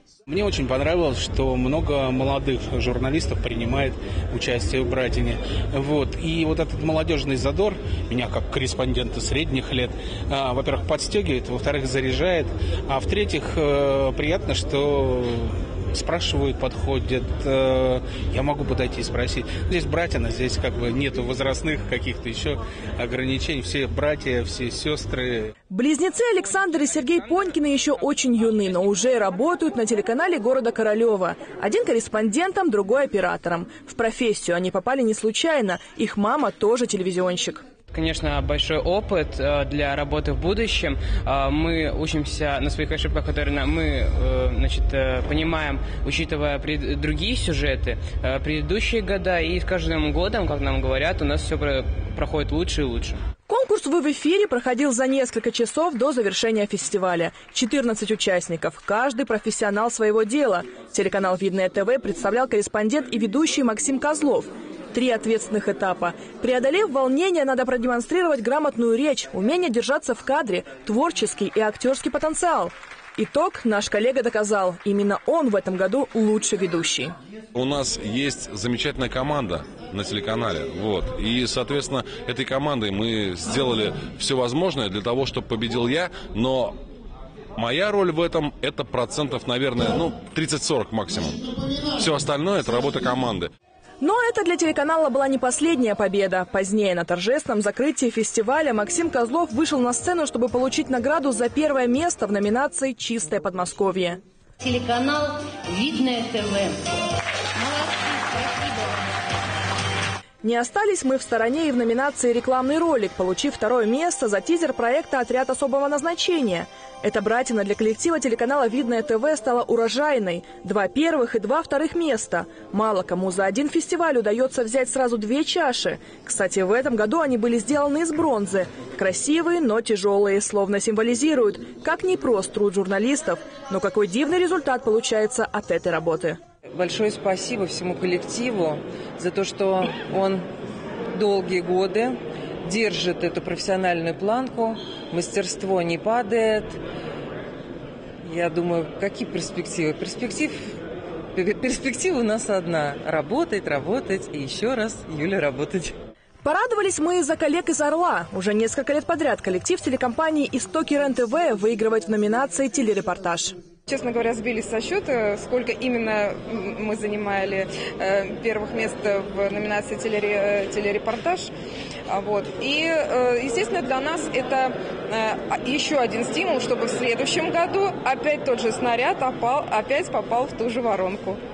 Мне очень понравилось, что много молодых журналистов принимает участие в «Братине». Вот. И вот этот молодежный задор меня, как корреспондента средних лет, а, во-первых, подстегивает, во-вторых, заряжает, а в-третьих, э, приятно, что спрашивают, подходят. Э, я могу подойти и спросить. Здесь братья, здесь как бы нету возрастных каких-то еще ограничений. Все братья, все сестры. Близнецы Александр и Сергей Понькины еще очень юны, но уже работают на телеканале города Королева. Один корреспондентом, другой оператором. В профессию они попали не случайно. Их мама тоже телевизионщик конечно, большой опыт э, для работы в будущем. Э, мы учимся на своих ошибках, которые мы э, значит, понимаем, учитывая другие сюжеты, предыдущие года. И с каждым годом, как нам говорят, у нас все проходит лучше и лучше. Конкурс «Вы в эфире» проходил за несколько часов до завершения фестиваля. 14 участников, каждый профессионал своего дела. Телеканал «Видное ТВ» представлял корреспондент и ведущий Максим Козлов три ответственных этапа. Преодолев волнение, надо продемонстрировать грамотную речь, умение держаться в кадре, творческий и актерский потенциал. Итог наш коллега доказал. Именно он в этом году лучший ведущий. У нас есть замечательная команда на телеканале. Вот. И, соответственно, этой командой мы сделали все возможное для того, чтобы победил я, но Моя роль в этом это процентов, наверное, ну, 30-40 максимум. Все остальное это работа команды. Но это для телеканала была не последняя победа. Позднее на торжественном закрытии фестиваля Максим Козлов вышел на сцену, чтобы получить награду за первое место в номинации «Чистое Подмосковье». Телеканал «Видное ТВ». Не остались мы в стороне и в номинации «Рекламный ролик», получив второе место за тизер проекта «Отряд особого назначения». Эта братина для коллектива телеканала «Видное ТВ» стала урожайной. Два первых и два вторых места. Мало кому за один фестиваль удается взять сразу две чаши. Кстати, в этом году они были сделаны из бронзы. Красивые, но тяжелые, словно символизируют, как непрост труд журналистов. Но какой дивный результат получается от этой работы. Большое спасибо всему коллективу за то, что он долгие годы держит эту профессиональную планку, мастерство не падает. Я думаю, какие перспективы? Перспектив Перспектива у нас одна – работать, работать и еще раз, Юля, работать. Порадовались мы из-за коллег из «Орла». Уже несколько лет подряд коллектив телекомпании «Истоки РЕН-ТВ» выигрывает в номинации «Телерепортаж». Честно говоря, сбились со счета, сколько именно мы занимали э, первых мест в номинации телере, телерепортаж. А вот. И, э, естественно, для нас это э, еще один стимул, чтобы в следующем году опять тот же снаряд опал, опять попал в ту же воронку.